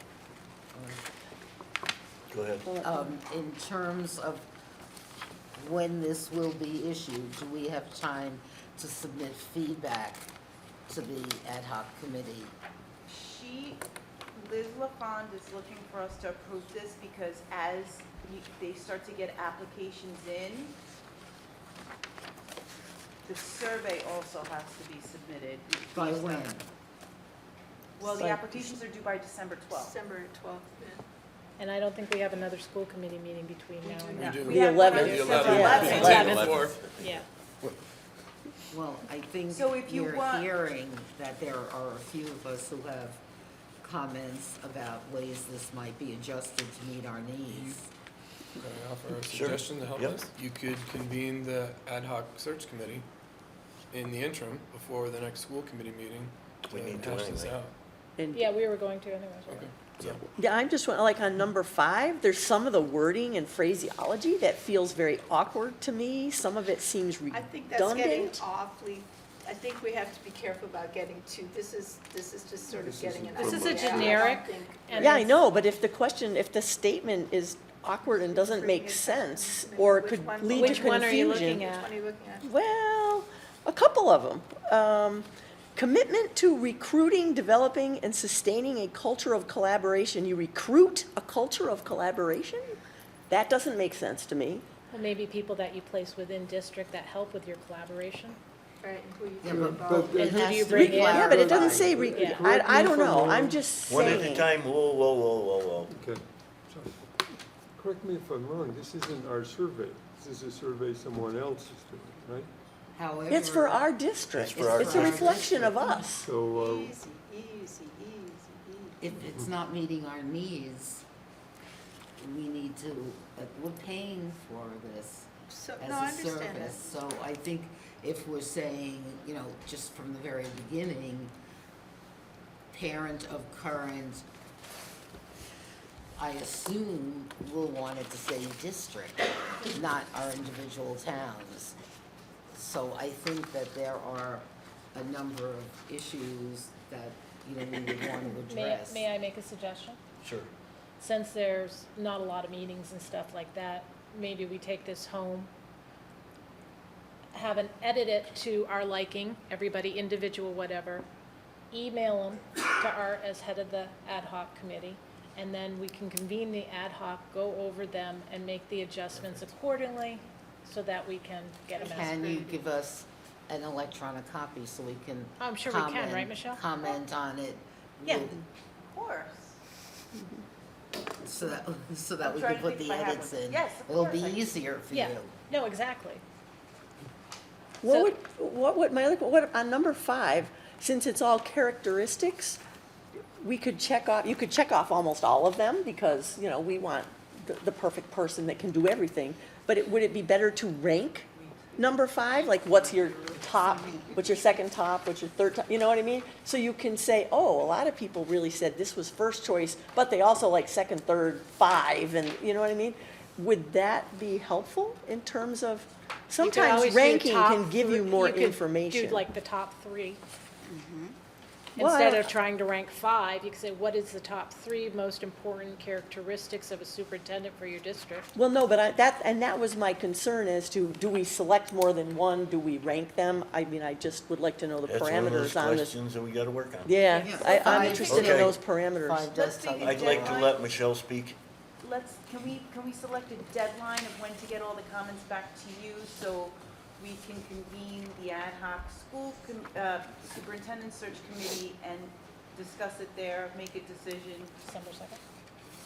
Go ahead. Um, in terms of when this will be issued, do we have time to submit feedback to the ad hoc committee? She, Liz LaFond is looking for us to approve this because as you- they start to get applications in, the survey also has to be submitted. By when? Well, the By- applications are due by December 12th. December twelfth, yeah. And I don't think we have another school committee meeting between now and then. do. We The have one on 11th. The December 11th. Yeah. 11th. Eleven. Eleven. Yeah, Well, I think So if you you're want- hearing that there are a few of us who have comments about ways this might be adjusted to meet our needs. Can I offer a Sure. suggestion to help Yep. us? You could convene the ad hoc search committee in the interim before the next school committee meeting We need to to hash this anyway. out. and- yeah, we were going to anyways. Okay. Yeah. Yeah, I'm just, wa- like, on number five, there's some of the wording and phraseology that feels very awkward to me. Some of it seems I think that's getting redundant. awfully, I think we have to be careful about getting too, this is, this is just sort of getting an. This is idea. a I don't generic- think- And Yeah, I it's- know, but if the question, if the statement is awkward and doesn't make sense, or Which could one- lead to Which one are you looking Which confusion. Yeah. one are you looking at? Well, a couple of them. Um, commitment to recruiting, developing, and sustaining a culture of collaboration. You recruit a culture of collaboration? That doesn't make sense to me. Well, maybe people that you place within district that help with your collaboration. Right, who you Yeah, do but- involve. but it And who do has you to bring be in? Yeah, but it doesn't say, clarified. re- Yeah. I, I don't know, I'm just One at a saying. time, whoa, whoa, whoa, whoa, whoa. Okay, so, correct me if I'm wrong, this isn't our survey. This is a survey someone else is doing, right? However. It's for our district, It's for our it's a district. reflection of us. So, uh, Easy, easy, easy, easy. if it's not meeting our needs, we need to, uh, we're paying for this So, no, I as a understand that. service. So I think if we're saying, you know, just from the very beginning, parent of current, I assume will want it to say district, not our individual towns. So I think that there are a number of issues that, you know, we would want to May, address. may I make a suggestion? Sure. Since there's not a lot of meetings and stuff like that, maybe we take this home, have an edit it to our liking, everybody individual, whatever, email them to Art as head of the ad hoc committee, and then we can convene the ad hoc, go over them, and make the adjustments accordingly, so that we can get them out. Can you give us an electronic copy so we can? Oh, I'm sure we can, right, comment- Michelle? Comment on it. Yeah. with- Of course. So that, so that I'm we trying can to put think the if I have edits one. in. Yes, of It'll course be I can. easier for Yeah, you. no, exactly. What So- would, what would, my, other- what, on number five, since it's all characteristics, we could check off, you could check off almost all of them, because, you know, we want the, the perfect person that can do everything. But it, would it be better to rank number five, like what's your top, what's your second top, what's your third top, you know what I mean? So you can say, oh, a lot of people really said this was first choice, but they also like second, third, five, and, you know what I mean? Would that be helpful in terms of, You could sometimes always do ranking top can give you three- more could do, information. Mm-hmm. like the top three. Well, Instead I- of trying to rank five, you could say, what is the top three most important characteristics of a superintendent for your district? Well, no, but I, that, and that was my concern as to, do we select more than one? Do we rank them? I mean, I just would like to know the That's one of those parameters on this. questions that we gotta work on. Yeah, Yeah. I, I'm Five. interested in Okay. those Five parameters. does Let's tell make you a I'd like to deadline. let Michelle speak. Let's, can we, can we select a deadline of when to get all the comments back to you so we can convene the ad hoc school com- uh, superintendent search committee and discuss it there, make a decision? December 2nd,